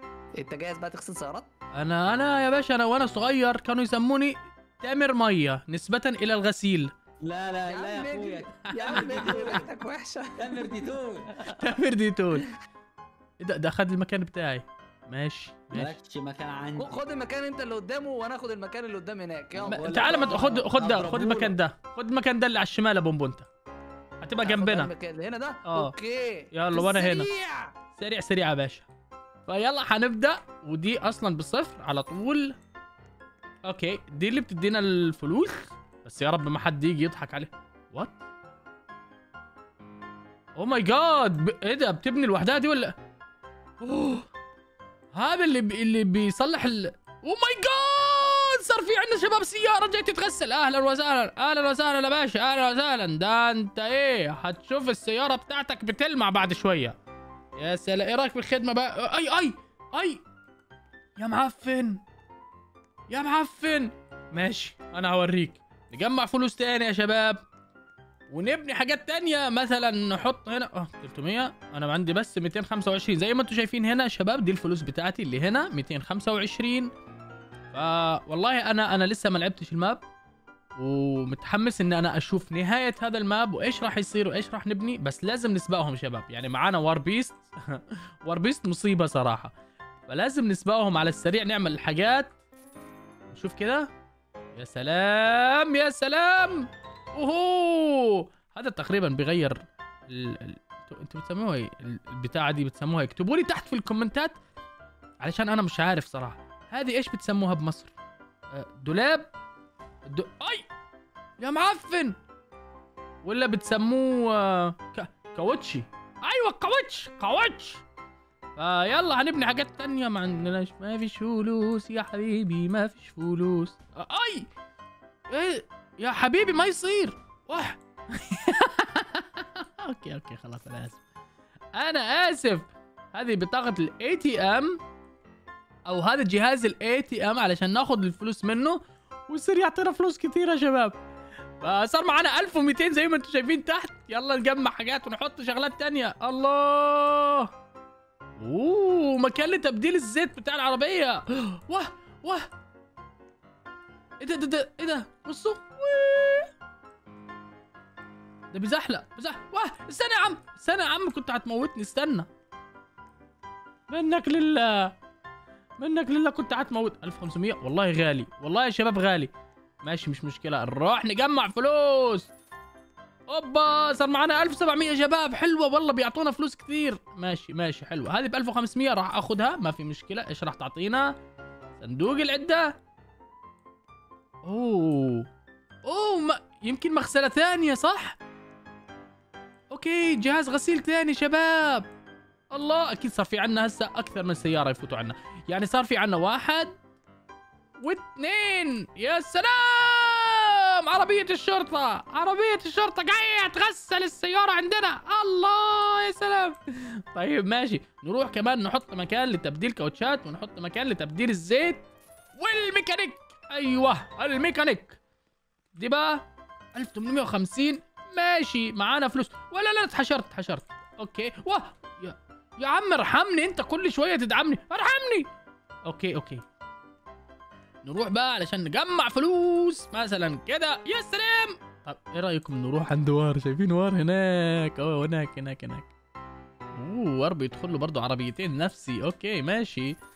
أنت جاهز بقى تغسل سيارات؟ أنا أنا يا باشا أنا وأنا صغير كانوا يسموني تامر مية نسبة إلى الغسيل. لا لا لا عم يا. أخويا. يا عم ريحتك وحشة. تامر ديتون تامر ديتول إيه ده ده خد المكان بتاعي. ماشي ماشي. مكان عندي. خد المكان انت اللي قدامه وأنا اخد المكان اللي قدام هناك. يلا ما- ولا تعال ما. خد خد ده خد. المكان ده. خد المكان ده اللي على الشمال يا بونبونتا هتبقى هاخد جنبنا. المكان اللي هنا ده؟ آه. أوكي. يلا في وأنا هنا. سريع سريع يا باشا. فيلا هنبدأ. ودي أصلا بالصفر على طول. أوكي دي اللي بتدينا الفلوس. بس يا رب ما حد يجي يضحك عليه. وات أو ماي جاد إيه ده؟ بتبني لوحدها دي ولا؟ أوه. هذا اللي بي... اللي بيصلح ال أو ماي جاد صار في عندنا شباب سيارة جاي تتغسل. أهلا وسهلا. أهلا وسهلا يا باشا. أهلا وسهلا. ده أنت إيه؟ هتشوف السيارة بتاعتك بتلمع بعد شوية. يا سلام. إيه رأيك بالخدمه بقى؟ أي أي أي. يا معفن. يا معفن. ماشي. أنا هوريك. نجمع فلوس تاني يا شباب. ونبني حاجات تانية مثلا نحط هنا آه 300 أنا عندي بس 225 زي ما أنتم شايفين هنا يا شباب دي الفلوس بتاعتي اللي هنا 225 ف والله أنا أنا لسه ما لعبتش الماب ومتحمس إن أنا أشوف نهاية هذا الماب وإيش راح يصير وإيش راح نبني. بس لازم نسبقهم شباب. يعني معانا وار بيست وار بيست مصيبة صراحة. فلازم نسبقهم على السريع نعمل الحاجات نشوف كده. يا سلام يا سلام! أوهو! هذا تقريبا بيغير ال... ال... أنتوا بتسموها إيه؟ ال- البتاعة دي بتسموها إيه؟ اكتبوا لي تحت في الكومنتات علشان أنا مش عارف صراحة. هذه إيش بتسموها بمصر؟ أه، دولاب؟ د... أي! يا معفن! ولا بتسموه آه، ك... كاوتشي؟ أيوه كاوتش كاوتش! فيلا هنبني حاجات تانية ما عندناش ما فيش فلوس يا حبيبي ما فيش فلوس. آه، أي! إيه يا حبيبي ما يصير. وح! أوكي أوكي خلاص أنا آسف. أنا آسف. هذه بطاقة الاي تي ام أو هذا جهاز الاي تي ام علشان ناخذ الفلوس منه ويصير يعطينا فلوس كثير يا شباب. فصار معنا 1200 زي ما أنتم شايفين تحت. يلا نجمع حاجات ونحط شغلات تانية. الله! أوه مكان لتبديل الزيت بتاع العربية. واه واه. إيه ده ده ده إيه ده؟ بصوا. ده بيزحلق بيزحلق. واه استنى يا عم استنى يا عم كنت هتموتني استنى. منك لله منك لله كنت هتموت. 1500 والله غالي والله يا شباب غالي. ماشي مش مشكلة. نروح نجمع فلوس. أوبا صار معنا 1700 شباب. حلوة والله بيعطونا فلوس كثير. ماشي ماشي حلوة. هذه ب 1500 راح أخذها ما في مشكلة. إيش راح تعطينا؟ صندوق العدة. أوه. أوه ما يمكن مغسلة ثانية صح؟ أوكي جهاز غسيل ثاني شباب. الله أكيد صار في عنا هسه أكثر من سيارة يفوتوا عنا. يعني صار في عنا واحد واثنين. يا سلام! عربية الشرطة. عربية الشرطة قاعدة تغسل السيارة عندنا. الله يا سلام. طيب ماشي. نروح كمان نحط مكان لتبديل كاوتشات ونحط مكان لتبديل الزيت والميكانيك. أيوه الميكانيك. دي بقى 1850 ماشي معانا فلوس. ولا لا اتحشرت اتحشرت. أوكي. واه يا يا عم ارحمني أنت كل شوية تدعمني. ارحمني. أوكي أوكي. نروح بقى علشان نجمع فلوس مثلا كده. يا سلام! طب إيه رأيكم نروح عند وار؟ شايفين وار هناك. آه هناك هناك هناك. أوه وار بيدخل له برضه عربيتين نفسي. أوكي ماشي.